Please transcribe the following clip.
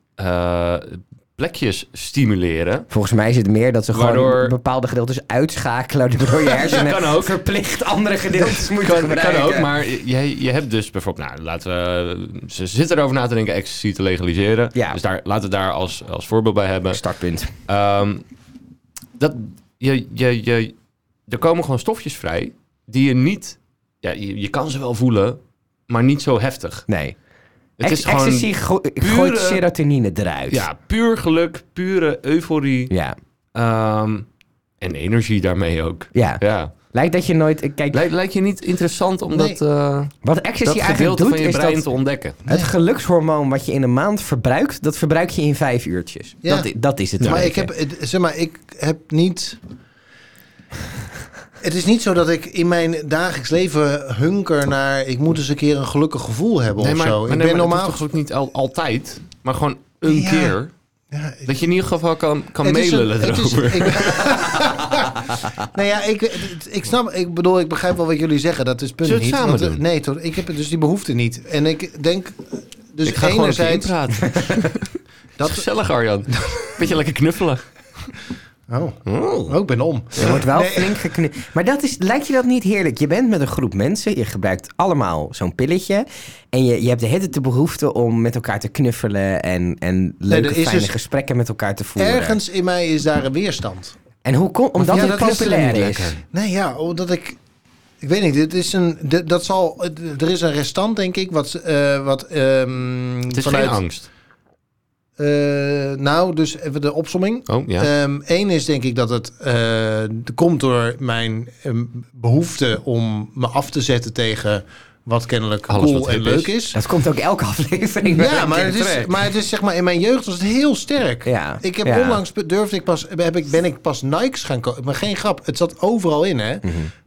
eh, plekjes stimuleren. Volgens mij is het meer dat ze Waardoor- gewoon bepaalde gedeeltes uitschakelen. Waardoor je hersenen kan ook. verplicht andere gedeeltes moeten Kan, kan gebruiken. ook, maar je, je hebt dus bijvoorbeeld... Nou, laten we, ze zitten erover na te denken ecstasy te legaliseren. Ja. Dus daar, laten we daar als, als voorbeeld bij hebben. Startpunt. Ehm, dat, je, je, je, er komen gewoon stofjes vrij die je niet... Ja, je, je kan ze wel voelen, maar niet zo heftig. Nee. Het Ex- is gewoon Ecstasy go- gooit serotonine eruit. ja, puur geluk, pure euforie Ja. ehm, en energie daarmee ook. Ja. Ja. Lijkt dat je nooit. Kijk, Lijkt, lijkt je niet interessant om dat, eh, wat ecstasy dat eigenlijk gedeelte doet, van je is brein dat te ontdekken? het gelukshormoon wat je in een maand verbruikt, dat verbruik je in vijf uurtjes. Ja. Dat, i- dat is het. een maar ik beetje. heb, het- zeg maar, ik heb niet. Het is niet zo dat ik in mijn dagelijks leven hunker naar. Ik moet eens een keer een gelukkig gevoel hebben of zo. ik ben normaal. dat hoeft ook niet al- altijd, maar gewoon een Ja. keer. Ja, ik- Dat je in ieder geval kan, kan het is een- meelullen het is- erover. ik- nou ja, ik, ik snap, ik bedoel, ik begrijp wel wat jullie zeggen. Dat is het punt Zullen we niet. het samen want, doen? Nee, toch, ik heb dus die behoefte niet. En ik denk, dus ik ga gewoon even enerzijds. inpraten. Dat is Dat, gezellig, Arjan. Beetje lekker knuffelen. oh, oh, ik ben om. Je wordt wel Nee. flink geknipt. Maar dat is, lijkt je dat niet heerlijk? Je bent met een groep mensen, je gebruikt allemaal zo'n pilletje. En je, je hebt de hele tijd de behoefte om met elkaar te knuffelen en, en leuke, er is fijne dus gesprekken met elkaar te voeren. Ergens in mij is daar een weerstand. En hoe komt, omdat Ja, het dat is populair niet is. lekker. Nee, ja, omdat ik. Ik weet niet, dit is een. dit- dat zal. Er is een restant, denk ik, wat. eh, wat ehm, Het is vanuit, geen angst. eh, nou, dus even de opsomming. Oh, ja. Eén is denk ik dat het eh, komt door mijn ehm, behoefte om me af te zetten tegen wat kennelijk Alles cool wat en hip leuk is. is. Dat komt ook elke aflevering. wel Ja, een maar keer het, is, terug. maar het is zeg maar in mijn jeugd was het heel sterk. Ja, Ik heb ja. onlangs be- durfde ik pas heb ik, ben ik pas Nikes gaan kopen. Maar geen grap, het zat overal in hè. Mhm.